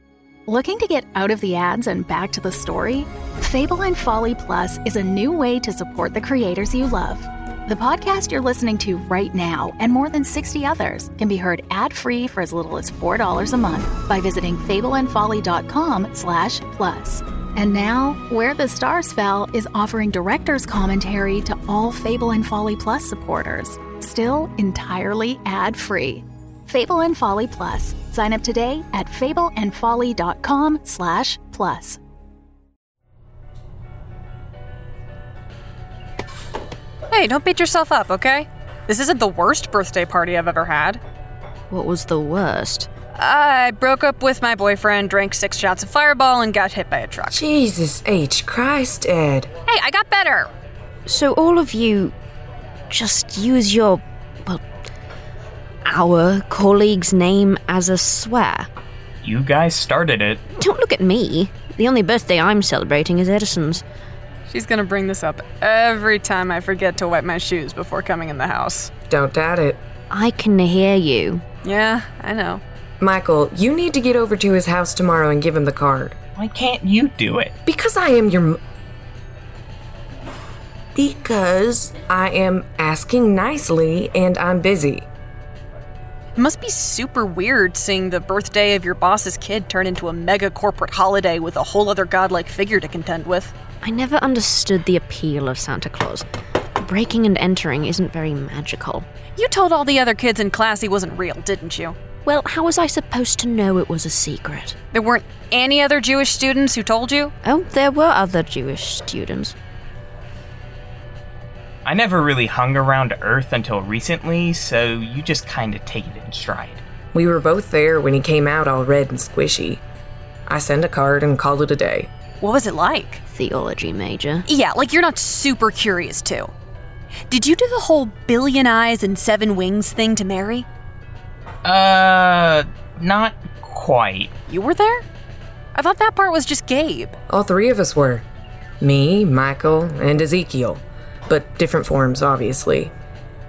Looking to get out of the ads and back to the story? Fable and Folly Plus is a new way to support the creators you love. The podcast you're listening to right now and more than 60 others can be heard ad-free for as little as $4 a month by visiting fableandfolly.com slash plus. And now, Where the Stars Fell is offering director's commentary to all Fable and Folly Plus supporters, still entirely ad-free. Fable and Folly Plus. Sign up today at fableandfolly.com slash plus. Hey, don't beat yourself up, okay? This isn't the worst birthday party I've ever had. What was the worst? I broke up with my boyfriend, drank six shots of Fireball, and got hit by a truck. Hey, Jesus H. Christ, Ed. I got better! So all of you just use your well our colleague's name as a swear. You guys started it. Don't look at me. The only birthday I'm celebrating is Edison's. She's gonna bring this up every time I forget to wipe my shoes before coming in the house. Don't doubt it. I can hear you. Yeah, I know. Michael, you need to get over to his house tomorrow and give him the card. Why can't you do it? Because I am your. M- because I am asking nicely and I'm busy. It must be super weird seeing the birthday of your boss's kid turn into a mega corporate holiday with a whole other godlike figure to contend with. I never understood the appeal of Santa Claus. Breaking and entering isn't very magical. You told all the other kids in class he wasn't real, didn't you? Well, how was I supposed to know it was a secret? There weren't any other Jewish students who told you? Oh, there were other Jewish students. I never really hung around Earth until recently, so you just kinda take it in stride. We were both there when he came out all red and squishy. I send a card and call it a day. What was it like? Theology major. Yeah, like you're not super curious too. Did you do the whole billion eyes and seven wings thing to Mary? Uh, not quite. You were there? I thought that part was just Gabe. All three of us were me, Michael, and Ezekiel, but different forms, obviously.